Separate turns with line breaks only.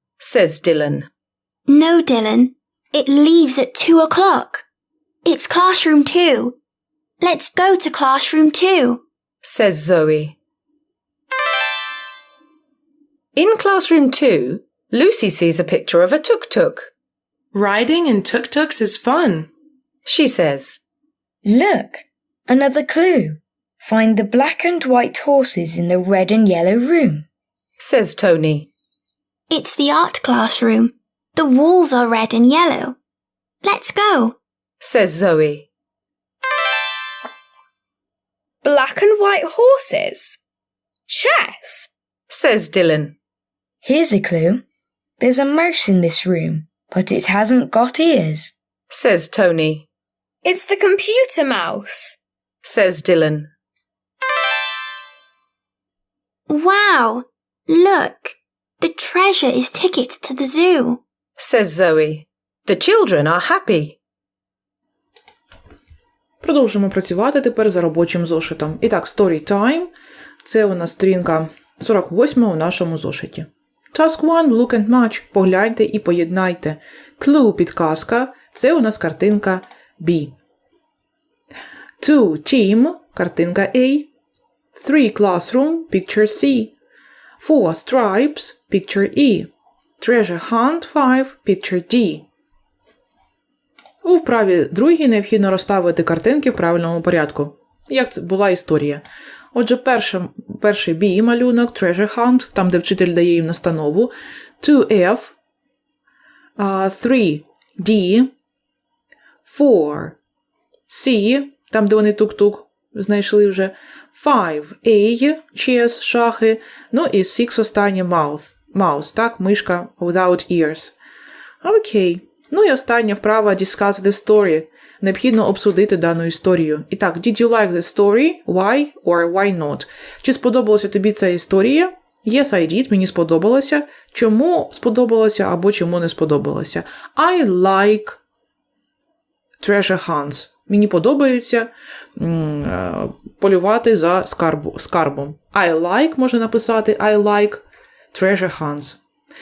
says Dylan.
No, Dylan. It leaves at two o'clock. It's classroom two. Let's go to classroom two.
says Zoe. In classroom two, Lucy sees a picture of a tuk-tuk.
Riding in tuk-tuks is fun.
She says,
Look, another clue. Find the black and white horses in the red and yellow room.
says Tony.
It's the art classroom. The walls are red and yellow. Let's go.
says Zoe.
Black and white horses. Chess.
says Dylan.
Here's a clue. There's a mouse in this room, but it hasn't got ears.
says Tony.
It's the computer mouse.
Says Dylan.
Wow! Look! The treasure is tickets to the zoo.
says Zoe. The children are happy.
Продовжимо працювати тепер за робочим зошитом. І так, story time. Це у нас сторінка 48 у нашому зошиті. Task 1. Look and match. Погляньте і поєднайте. Clue підказка. Це у нас картинка B. 2. Team. Картинка A. 3. Classroom. Picture C. 4. Stripes. Picture E. Treasure Hunt 5. Picture D. У вправі другій необхідно розставити картинки в правильному порядку, як це була історія. Отже, перший, перший бій малюнок Treasure Hunt, там, де вчитель дає їм настанову, 2F, 3D, 4 C, там, де вони тук-тук знайшли вже, 5A, chess, шахи, ну і 6 останнє mouth, mouse, так, мишка without ears. Окей. Ну і остання вправа discuss the story. Необхідно обсудити дану історію. І так, did you like the story? Why or why not? Чи сподобалася тобі ця історія? Yes, I did, мені сподобалося. Чому сподобалося або чому не сподобалося? I like treasure hunts. Мені подобається е, полювати за скарбу, скарбом. I like можна написати I like treasure hunts.